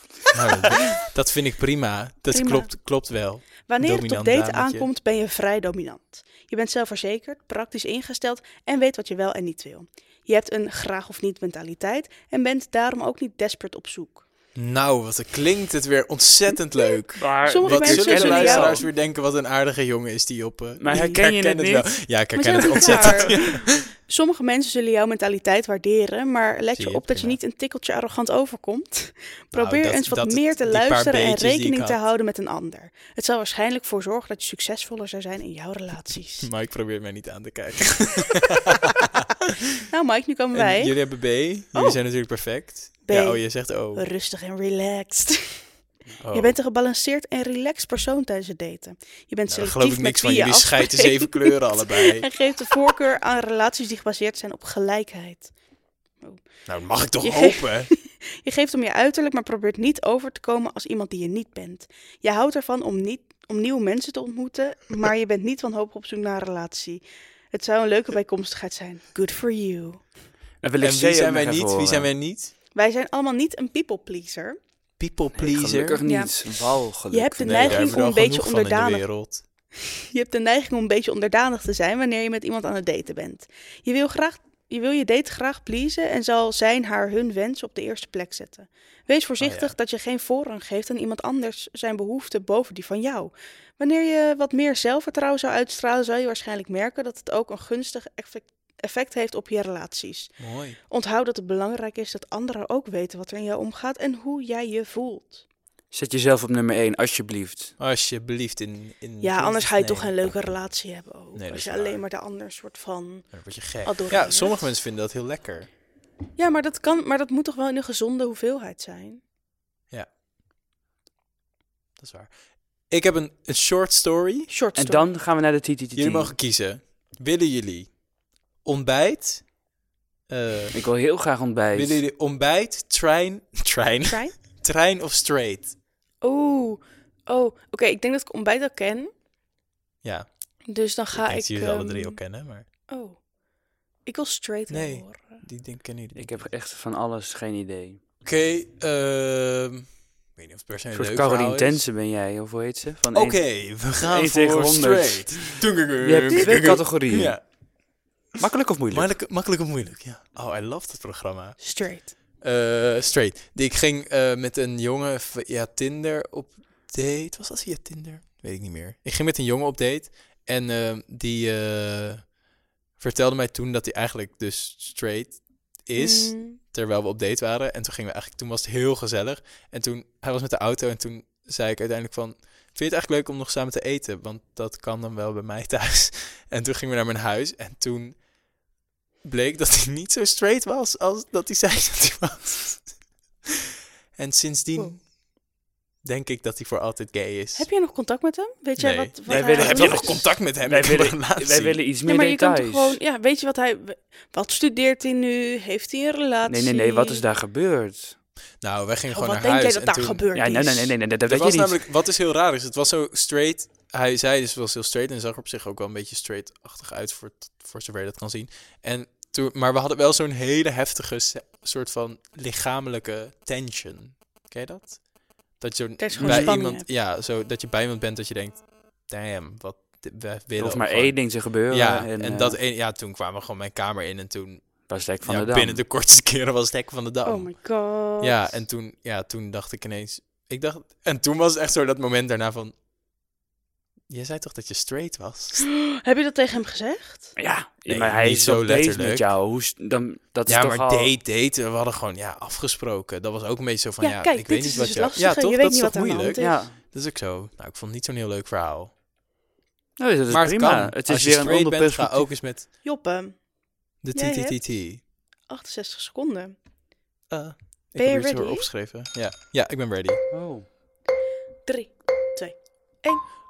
Nou, dat- dat vind ik prima. Dat Prima. Klopt, klopt wel. Wanneer Dominant het op date dametje. aankomt, ben je vrij dominant. Je bent zelfverzekerd, praktisch ingesteld en weet wat je wel en niet wil. Je hebt een graag of niet mentaliteit en bent daarom ook niet desperate op zoek. Nou, wat er klinkt het weer ontzettend leuk. Maar Sommige Wat mensen zullen de zullen jou- luisteraars weer denken, wat een aardige jongen is die op... eh, Maar ik herken je het wel. niet? Ja, ik Maar herken het zo ontzettend. raar. Sommige mensen zullen jouw mentaliteit waarderen, maar let Zie je je, op dat prima. je Nou, niet een tikkeltje arrogant overkomt. Probeer dat- eens wat dat- meer te die paar luisteren en beetjes die ik rekening te had. houden met een ander. Het zal waarschijnlijk voor zorgen dat je succesvoller zou zijn in jouw relaties. Maar ik probeer mij niet aan te kijken. Nou Mike, nu komen En wij. jullie hebben B. Jullie Oh. zijn natuurlijk perfect. B. Ja, oh, je zegt O. Oh. Rustig en relaxed. Je bent een gebalanceerd en relaxed persoon tijdens het daten. Je bent Nou, daar selectief geloof ik met niks van. wie je Jullie scheiden afspreekt. zeven kleuren allebei. Nou, En geeft de voorkeur aan relaties die gebaseerd zijn op gelijkheid. Nou, dat mag ik toch Je- hopen? Je geeft om je uiterlijk, maar probeert niet over te komen als iemand die je niet bent. Je houdt ervan om, niet, om nieuwe mensen te ontmoeten, maar je bent niet wanhopig op zoek naar een relatie. Het zou een leuke bijkomstigheid zijn. Good for you. En wil ik En wie C zijn ook nog wij even niet? Wie horen. zijn wij niet? Wij zijn allemaal niet een people pleaser. People Nee, pleaser. Gelukkig Ja. niet. Walgelijk. Je hebt de Nee, daar neiging hebben we om er een al beetje genoeg van in de onderdanig. wereld. Je hebt de neiging om een beetje onderdanig te zijn wanneer je met iemand aan het daten bent. Je wil, graag, je, wil je date graag pleasen en zal zijn haar hun wens op de eerste plek zetten. Oh Wees voorzichtig dat je geen voorrang geeft aan iemand anders zijn behoeften boven die van jou. Wanneer je wat meer zelfvertrouwen zou uitstralen, zou je waarschijnlijk merken dat het ook een gunstig effect, effect heeft op je relaties. Mooi. Onthoud dat het belangrijk is dat anderen ook weten wat er in jou omgaat en hoe jij je voelt. Zet jezelf op nummer 1, alsjeblieft. Alsjeblieft in... in Ja, anders ga je nee. toch geen leuke relatie hebben ook. Nee, dat als is je waar. alleen maar de ander soort van... Dan word je gek. Adoreer. Ja, sommige mensen vinden dat heel lekker. Ja, maar dat kan, maar dat moet toch wel in een gezonde hoeveelheid zijn. Dat is waar. Ik heb een, een short story. Short En story. dan gaan we naar de TTT. Jullie mogen kiezen. Willen jullie ontbijt? eh, Ik wil heel graag ontbijt. willen jullie ontbijt, trein, trein, Trein? trein of straight? Oh, oh, oké. ik denk dat ik ontbijt al ken. Ja, Dus dan ik ga ik. denk dat jullie ze alle drie ehm, ook kennen, maar Oh, ik wil straight wel Nee. horen. die ding kennen jullie. Ik heb echt van alles geen idee. Oké, ehm, ik weet niet of het per se Een een soort leuk Caroline verhaal Tense ben jij, of hoe heet ze? Van is. Oké, één- we gaan Eén tegen voor honderd. straight. Dunker. Je hebt twee categorieën. Ja, Makkelijk of moeilijk? makkelijk, makkelijk of moeilijk, ja. Oh, I love dat programma. Straight. Eh, straight. Die ik ging eh, met een jongen via Tinder op date. Was dat via Tinder? Weet ik niet meer. Ik ging met een jongen op date. En eh, die eh, vertelde mij toen dat hij eigenlijk dus straight is. Mm, Terwijl we op date waren. En toen gingen we eigenlijk... Toen was het heel gezellig. En toen... Hij was met de auto. En toen zei ik uiteindelijk van... Vind je het eigenlijk leuk om nog samen te eten? Want dat kan dan wel bij mij thuis. En toen gingen we naar mijn huis. En toen bleek dat hij niet zo straight was als dat hij zei dat hij was. En sindsdien Wow. denk ik dat hij voor altijd gay is. Heb jij nog contact met hem? Weet jij Nee. wat? wat Wij hij willen- Heb doet? je nog contact met hem? Wij Ik heb willen- een relatie. Wij willen iets Ja, meer maar je kan details. toch gewoon. Ja, weet je wat hij. Wat studeert hij nu? Heeft hij een relatie? Nee, nee, nee, wat is daar gebeurd? Nou, wij gingen Oh, gewoon wat naar huis. denk jij dat en daar toen- gebeurt? Ja, nee, nee, nee, nee, nee, dat Dat weet je was niet. namelijk, wat is heel raar is, het was zo straight. Hij zei dus het was heel straight en zag er op zich ook wel een beetje straight-achtig uit voor, voor zover je dat kan zien. En toen, maar we hadden wel zo'n hele heftige se- soort van lichamelijke tension. Ken je dat? Dat je Dat je zo gewoon bij spanning iemand, hebt. ja, zo dat je bij iemand bent dat je denkt, damn, wat d- we Er willen hoeft ook maar gewoon- één ding te gebeuren. Ja, en, eh, dat een, ja, toen kwamen we gewoon mijn kamer in en toen was Lek van ja, de Dam. binnen de kortste keren was het hek van de dam. Oh my god. Ja, en toen, ja, toen dacht ik ineens. Ik dacht, en toen was het echt zo dat moment daarna van. Jij zei toch dat je straight was? Heb je dat tegen hem gezegd? Ja, Nee, maar hij niet is zo zo bezig letterlijk. met jou. Hoe, is- dan, dat is ja, toch maar al... date, date. We hadden gewoon ja, afgesproken. Dat was ook een beetje zo van. Ja, Ja, kijk, ik dit weet niet is wat dus je. het ja, lastige. toch? Je dat weet is niet toch wat aan de moeilijk? hand Ja, Dat is ook zo. Nou, ik vond het niet zo'n heel leuk verhaal. nee, dat is maar het prima. kan. Het, is Als je weer een straight ander bent, ga perspectief. ook eens met Joppe, de Jij hebt- TTTT. Echt 68 seconden. Eh, ik Ben heb je er iets voor ready? opgeschreven. Ja. ja, ik ben ready. Oké, Oh. 3.